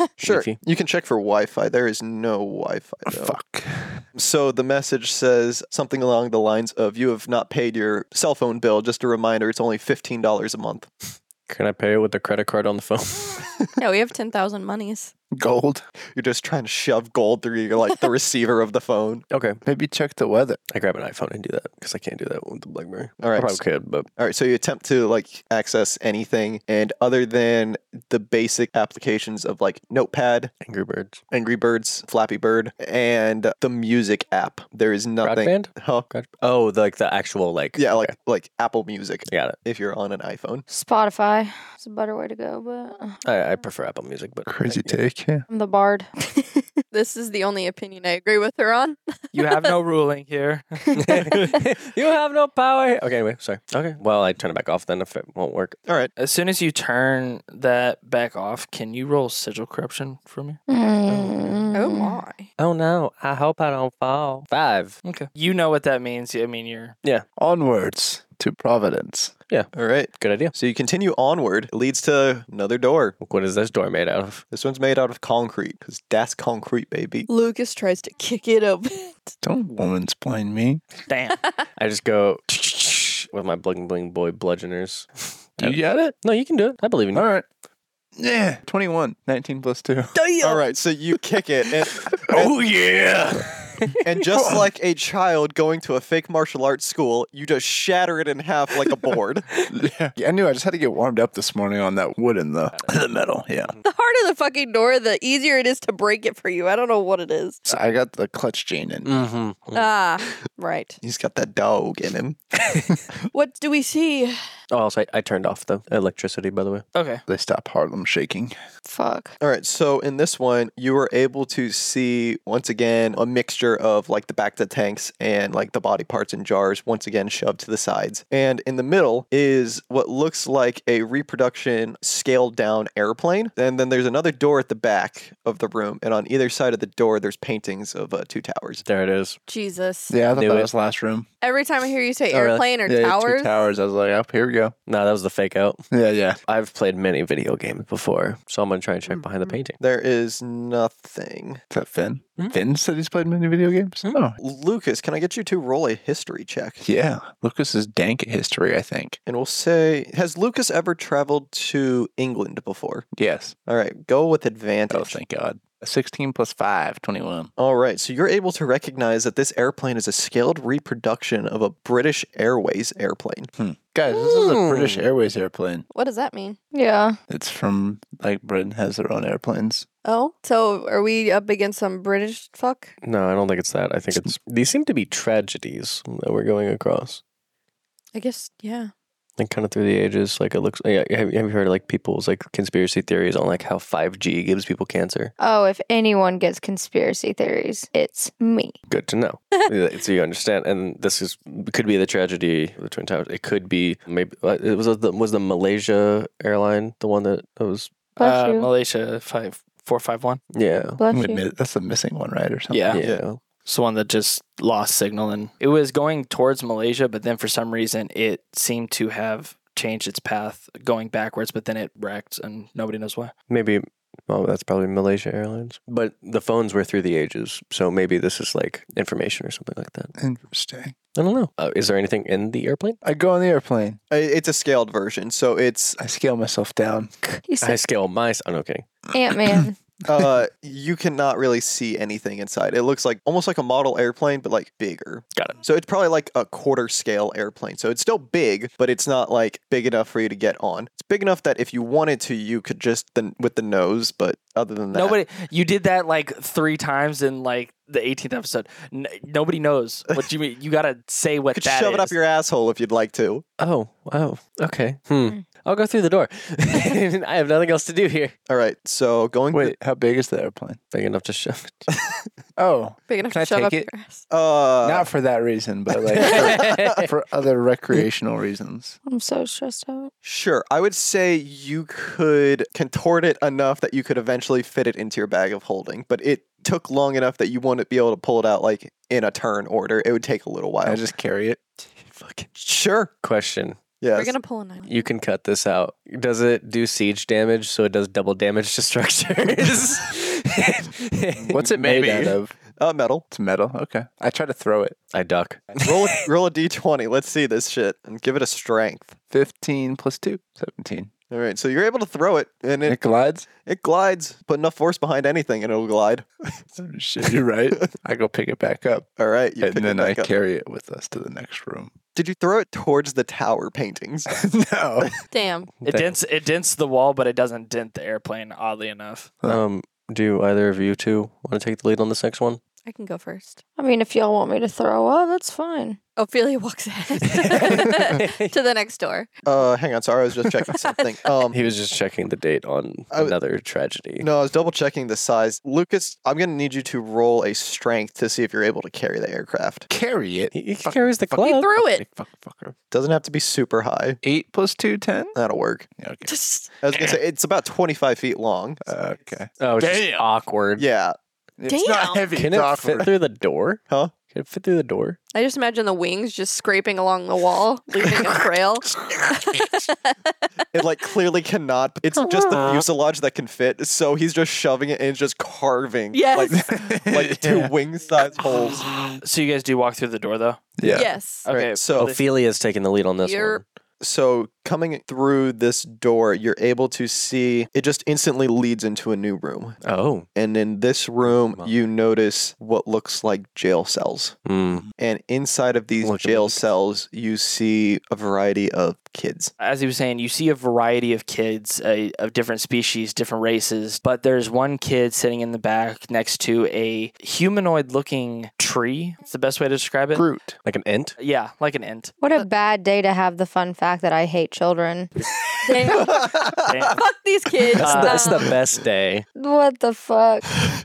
Sure. Leafy. You can check for Wi Fi. There is no Wi Fi, though. Fuck. So the message says something along the lines of You have not paid your cell phone bill. Just a reminder, it's only $15 a month. Can I pay it with the credit card on the phone? Yeah, we have 10,000 monies. Gold. You're just trying to shove gold through your, like, the receiver of the phone. okay. Maybe check the weather. I grab an iPhone and do that because I can't do that with the BlackBerry. All right. I probably could, but All right, so you attempt to like access anything, and other than the basic applications of like Notepad, Angry Birds. Angry Birds, Flappy Bird, and the music app, there is nothing. Broadband? Huh? Oh, the, like the actual like. Yeah, like okay. like Apple Music. I got it. If you're on an iPhone, Spotify. It's a better way to go, but I, I prefer Apple Music, but Crazy Yeah. take. Yeah. I'm the bard. This is the only opinion I agree with her on. You have no ruling here. you have no power. Okay, anyway, sorry. Okay, well, I turn it back off then if it won't work. all right, As soon as you turn that back off, can you roll sigil corruption for me? Oh Mm. my. Oh no, I hope I don't fall. Five. Okay. You know what that means. I mean, you're Onwards to Providence. all right. Good idea. So you continue onward. It leads to another door. What is this door made out of? This one's made out of concrete because that's concrete, baby. Lucas tries to kick it open. Don't woman's blind me. damn. I just go with my bling bling boy bludgeoners. You got it? No, you can do it. I believe in you. All right. Yeah. 21. 19 plus 2. All right, so you kick it, and, oh, yeah. and just like a child going to a fake martial arts school, you just shatter it in half like a board. yeah. I knew I just had to get warmed up this morning on that wood and the, the metal. Yeah. the harder the fucking door, the easier it is to break it for you. I don't know what it is. So I got the clutch gene Mm. in. Mm-hmm. Mm. Ah, right. He's got that dog in him. What do we see? Oh, also, I, I turned off the electricity, by the way. Okay. They stop Harlem shaking. Fuck. All right, so in this one, you were able to see once again a mixture of like the back to tanks and like the body parts in jars once again shoved to the sides. And in the middle is what looks like a reproduction scaled down airplane. And then there's another door at the back of the room, and on either side of the door, there's paintings of uh, two towers. There it is. Jesus. Yeah, I thought Knew that it. was last room. Every time I hear you say Oh, really? airplane or yeah, towers, Two towers. I was like, oh, here we go. No, that was the fake out. Yeah, yeah. I've played many video games before, so I'm gonna try and check behind the painting. There is nothing. Is that Finn? Hmm? Finn said he's played many video games? Oh, Lucas, can I get you to roll a history check? yeah. Lucas is dank at history, I think. And we'll say, has Lucas ever traveled to England before? Yes. All right, go with Oh, advantage. thank God. 16 plus 5, 21. All right, so you're able to recognize that this airplane is a scaled reproduction of a British Airways airplane. Hmm. Guys, this is a British Airways airplane. what does that mean? Yeah. It's from, like, Britain has their own airplanes. Oh, so are we up against some British fuck? No, I don't think it's that. I think it's these seem to be tragedies that we're going across, I guess, yeah. like kind of through the ages. Like it looks. Yeah, have, have you heard of like people's like conspiracy theories on like how five G gives people cancer? Oh, if anyone gets conspiracy theories, it's me. Good to know. so you understand, and this is could be the tragedy of the Twin Towers. It could be maybe uh, it was the was the Malaysia airline the one that was Bless Uh, you. Malaysia five four five one. yeah Bless Wait you. a minute, that's the missing one, right? Oh, Or something. Yeah. yeah It's the one that just lost signal and it was going towards Malaysia, but then for some reason it seemed to have changed its path going backwards, but then it wrecked and nobody knows why. maybe well that's probably Malaysia Airlines, but the phones were through the ages, so maybe this is like information or something like that. Interesting. I don't know. Uh, is there anything in the airplane? I go on the airplane. I- It's a scaled version, so it's I scale myself down. You I said scale my. s- oh, I'm not kidding. Ant Man. uh, you cannot really see anything inside. It looks like almost like a model airplane, but like bigger. Got it. So it's probably like a quarter scale airplane. So it's still big, but it's not like big enough for you to get on. It's big enough that if you wanted to, you could just the, with the nose. But other than that, Nobody, you did that like three times in like the 18th episode. N- nobody knows what you mean. You gotta say you what could that shove it up is. your asshole if you'd like to. Oh, wow. Okay. Hmm. I'll go through the door. I have nothing else to do here. All right, so going Wait, how big is the airplane? Big enough to shove it. Oh, Big enough Can I to shove take up it? your ass. to, uh, not for that reason, but like for, for other recreational reasons. I'm so stressed out. Sure. I would say you could contort it enough that you could eventually fit it into your bag of holding, but it took long enough that you wouldn't be able to pull it out like in a turn order. It would take a little while. I just carry it. fucking sure. Question. Yes. We're gonna pull a nine. You can cut this out. Does it do siege damage so it does double damage to structures? What's it made Maybe. out of? uh, metal. It's metal. Okay. I try to throw it. I duck. Roll a, roll a d20. Let's see this shit and give it a strength. 15 plus 2, 17. All right. So you're able to throw it and It it, glides. it glides. Put enough force behind anything and it'll glide. Shit, you're right. I go pick it back up. All right. You and pick it then I back up. carry it with us to the next room. Did you throw it towards the tower paintings? no. Damn. It dents it dents the wall, but it doesn't dent the airplane. Oddly enough, Um, do either of you two want to take the lead on this next one? I can go first. I mean, if y'all want me to throw up, that's fine. Ophelia walks ahead to the next door. uh, hang on. Sorry, I was just checking something. Um, He was just checking the date on I w- another tragedy. No, I was double checking the size. Lucas, I'm going to need you to roll a strength to see if you're able to carry the aircraft. Carry it. He, he carries the He club. threw it. Fuck, fucker. Doesn't have to be super high. 8 plus 2, 10? That'll work. Yeah, okay. Just I was going to say, it's about 25 feet long. Uh, okay. Oh, it's just Damn. awkward. Yeah. It's not Damn. heavy. Can it's it awkward. fit through the door? Huh? Can it fit through the door? I just imagine the wings just scraping along the wall, leaving a trail. It like clearly cannot. It's just the fuselage that can fit. So he's just shoving it and it's just carving. Yes. Like, like two wing size holes. so you guys do walk through the door though. Yeah. Yes. All Okay, right. So Oh, Ophelia's taking the lead on this You're- one. So coming through this door, you're able to see it just instantly leads into a new room. Oh. And in this room, Wow. you notice what looks like jail cells. Mm. And inside of these Look at jail Lucas. cells, you see a variety of kids. as he was saying, you see a variety of kids uh, of different species, different races, but there's one kid sitting in the back next to a humanoid looking tree. It's the best way to describe it. Groot. Like an ent? Yeah, like an ant. What a bad day to have the fun fact that I hate children. Damn. Fuck these kids. That's Uh, That's the Um, best day. What the fuck?